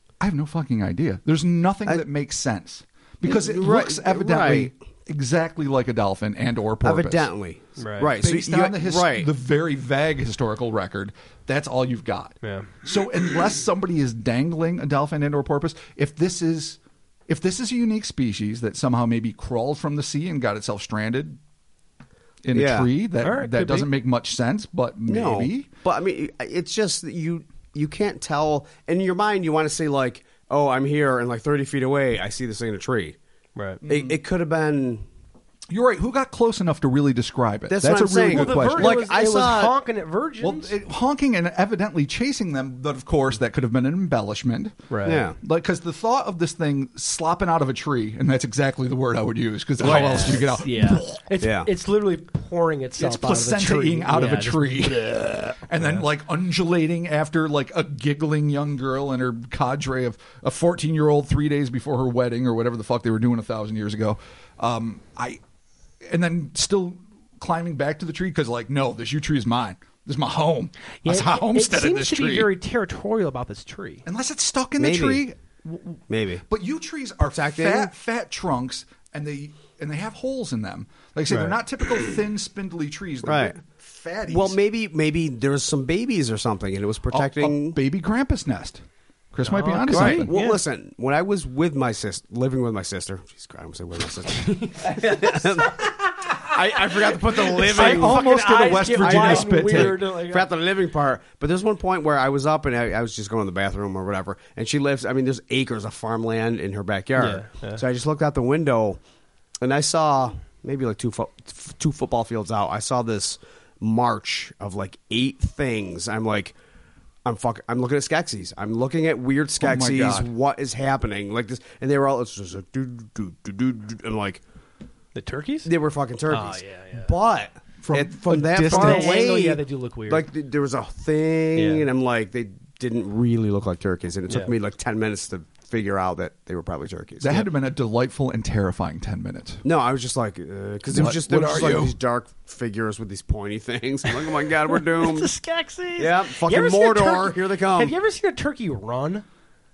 I have no fucking idea. There's nothing that makes sense because it Right, looks evidently right. exactly like a dolphin and or porpoise. Evidently, Right. right. Based so you, on the, his- right. the very vague historical record, that's all you've got. Yeah. So unless somebody is dangling a dolphin and or porpoise, if this is if this is a unique species that somehow maybe crawled from the sea and got itself stranded in Yeah. a tree, that All right, that could be. doesn't make much sense, but maybe. No, but I mean, it's just that you you can't tell in your mind. You want to say like, "Oh, I'm here," and like 30 feet away, I see this thing in a tree. Right. Mm-hmm. It, it could have been. You're right. Who got close enough to really describe it? That's That's a what I'm really saying. Well, good the question. Virgin Like, was, I it was saw- honking at virgins. well, it, honking and evidently chasing them, but of course that could have been an embellishment. right. Yeah. Like, because the thought of this thing slopping out of a tree, and that's exactly the word I would use, because how else do you get out? Yeah. It's Yeah. it's literally pouring itself It's out of the tree. placentaing out of Yeah, a just- tree, and then like undulating after like a giggling young girl and her cadre of a fourteen-year-old three days before her wedding or whatever the fuck they were doing a thousand years ago. Um, I, and then still climbing back to the tree because like no, this yew tree is mine. This is my home. Yeah, That's how I it, it homesteaded seems this to tree. be very territorial about this tree. Unless it's stuck in Maybe. the tree, Maybe. but yew trees are fat, Protecting? fat trunks, and they and they have holes in them. Like I said, they're Right. not typical thin, spindly trees. They're Right. big, fatties. Well, maybe maybe there was some babies or something, and it was A- protecting. a baby Krampus nest. Chris might be Oh, onto could Right. Something, something. Well, yeah. listen. When I was with my sister, living with my sister, jeez, Christ, I almost said with my sister. I, I forgot to put the living. I almost did a West Virginia spit take. forgot the living part. But there's one point where I was up and I, I was just going to the bathroom or whatever, and she lives. I mean, there's acres of farmland in her backyard. Yeah, yeah. So I just looked out the window, and I saw maybe like two fo- f- two football fields out. I saw this march of like eight things. I'm like. I'm fuck. I'm looking at Skeksis. I'm looking at weird my Skeksis. God. what is happening? Like this, and they were all. It's just a do do do do do. I'm like, the turkeys. they were fucking turkeys. Oh, yeah, yeah. But From from, a from that distance. far From the away, angle, yeah, they do look weird. Like th- there was a thing, Yeah. and I'm like, they didn't really look like turkeys, and it took Yeah. me like ten minutes to figure out that they were probably turkeys. That had to have been a delightful and terrifying ten minutes. no, I was just like, because it What- was just, there what was just are like you? these dark figures with these pointy things. I'm like, oh my god, we're it's the doomed. Skeksis. Yeah, You fucking ever seen a Mordor, turkey- here they come. Have you ever seen a turkey run?